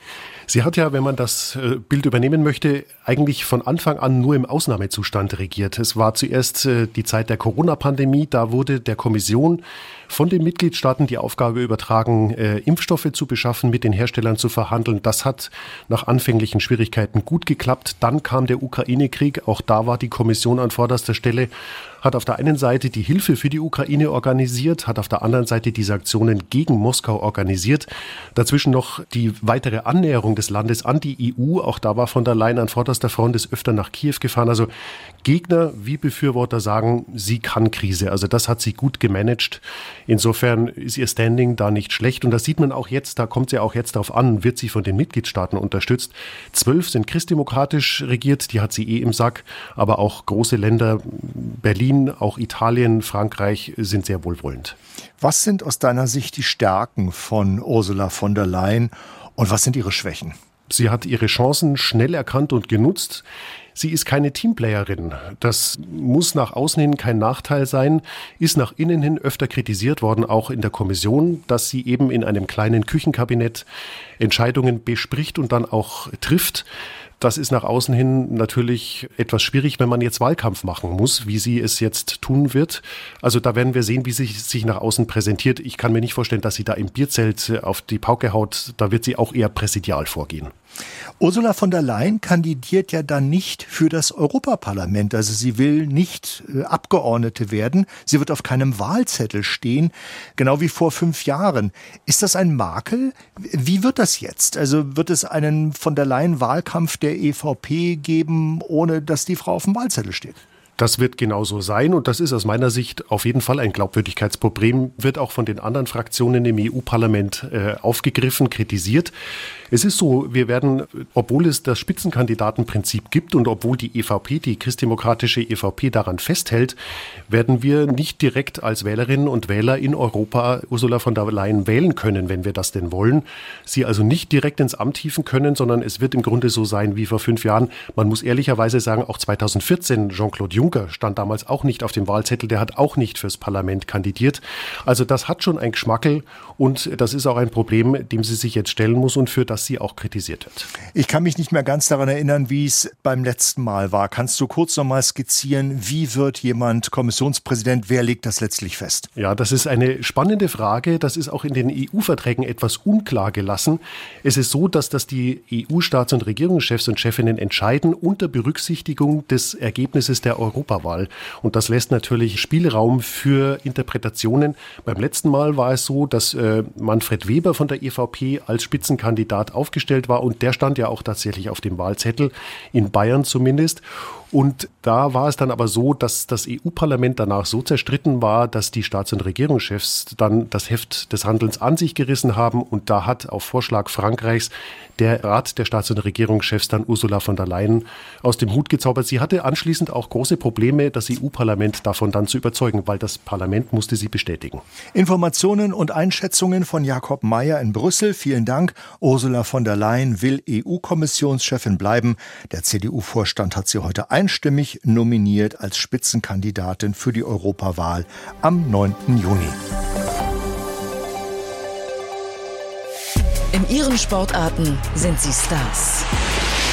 Sie hat ja, wenn man das äh, Bild übernehmen möchte, eigentlich von Anfang an nur im Ausnahmezustand regiert. Es war zuerst äh, die Zeit der Corona-Pandemie. Da wurde der Kommission von den Mitgliedstaaten die Aufgabe übertragen, äh, Impfstoffe zu beschaffen, mit den Herstellern zu verhandeln. Das hat nach anfänglichen Schwierigkeiten gut geklappt. Dann kam der Ukraine-Krieg. Auch da war die Kommission an vorderster Stelle hat auf der einen Seite die Hilfe für die Ukraine organisiert, hat auf der anderen Seite die Sanktionen gegen Moskau organisiert. Dazwischen noch die weitere Annäherung des Landes an die EU. Auch da war von der Leyen an vorderster Front des öfter nach Kiew gefahren. Also Gegner wie Befürworter sagen, sie kann Krise. Also das hat sie gut gemanagt. Insofern ist ihr Standing da nicht schlecht. Und das sieht man auch jetzt, da kommt sie auch jetzt darauf an, wird sie von den Mitgliedstaaten unterstützt. Zwölf sind christdemokratisch regiert, die hat sie eh im Sack. Aber auch große Länder, Berlin, auch Italien, Frankreich sind sehr wohlwollend. Was sind aus deiner Sicht die Stärken von Ursula von der Leyen und was sind ihre Schwächen? Sie hat ihre Chancen schnell erkannt und genutzt. Sie ist keine Teamplayerin. Das muss nach außen hin kein Nachteil sein, ist nach innen hin öfter kritisiert worden, auch in der Kommission, dass sie eben in einem kleinen Küchenkabinett Entscheidungen bespricht und dann auch trifft. Das ist nach außen hin natürlich etwas schwierig, wenn man jetzt Wahlkampf machen muss, wie sie es jetzt tun wird. Also da werden wir sehen, wie sie sich nach außen präsentiert. Ich kann mir nicht vorstellen, dass sie da im Bierzelt auf die Pauke haut. Da wird sie auch eher präsidial vorgehen. Ursula von der Leyen kandidiert ja dann nicht für das Europaparlament. Also sie will nicht äh, Abgeordnete werden. Sie wird auf keinem Wahlzettel stehen, genau wie vor fünf Jahren. Ist das ein Makel? Wie wird das jetzt? Also wird es einen von der Leyen Wahlkampf der EVP geben, ohne dass die Frau auf dem Wahlzettel steht? Das wird genauso sein und das ist aus meiner Sicht auf jeden Fall ein Glaubwürdigkeitsproblem, wird auch von den anderen Fraktionen im EU-Parlament äh, aufgegriffen, kritisiert. Es ist so, wir werden, obwohl es das Spitzenkandidatenprinzip gibt und obwohl die EVP, die christdemokratische EVP daran festhält, werden wir nicht direkt als Wählerinnen und Wähler in Europa Ursula von der Leyen wählen können, wenn wir das denn wollen. Sie also nicht direkt ins Amt hieven können, sondern es wird im Grunde so sein wie vor fünf Jahren. Man muss ehrlicherweise sagen, auch 2014 Jean-Claude Juncker stand damals auch nicht auf dem Wahlzettel, der hat auch nicht fürs Parlament kandidiert. Also das hat schon ein Geschmackel und das ist auch ein Problem, dem sie sich jetzt stellen muss und für das sie auch kritisiert wird. Ich kann mich nicht mehr ganz daran erinnern, wie es beim letzten Mal war. Kannst du kurz noch mal skizzieren, wie wird jemand Kommissionspräsident? Wer legt das letztlich fest? Ja, das ist eine spannende Frage. Das ist auch in den EU-Verträgen etwas unklar gelassen. Es ist so, dass das die EU-Staats- und Regierungschefs und Chefinnen entscheiden unter Berücksichtigung des Ergebnisses der Europawahl. Und das lässt natürlich Spielraum für Interpretationen. Beim letzten Mal war es so, dass äh, Manfred Weber von der EVP als Spitzenkandidat aufgestellt war. Und der stand ja auch tatsächlich auf dem Wahlzettel, in Bayern zumindest. Und da war es dann aber so, dass das EU-Parlament danach so zerstritten war, dass die Staats- und Regierungschefs dann das Heft des Handelns an sich gerissen haben. Und da hat auf Vorschlag Frankreichs der Rat der Staats- und Regierungschefs dann Ursula von der Leyen aus dem Hut gezaubert. Sie hatte anschließend auch große Probleme, das EU-Parlament davon dann zu überzeugen, weil das Parlament musste sie bestätigen. Informationen und Einschätzungen von Jakob Mayer in Brüssel. Vielen Dank. Ursula von der Leyen will EU-Kommissionschefin bleiben. Der CDU-Vorstand hat sie heute einstimmig nominiert als Spitzenkandidatin für die Europawahl am 9. Juni. In ihren Sportarten sind sie Stars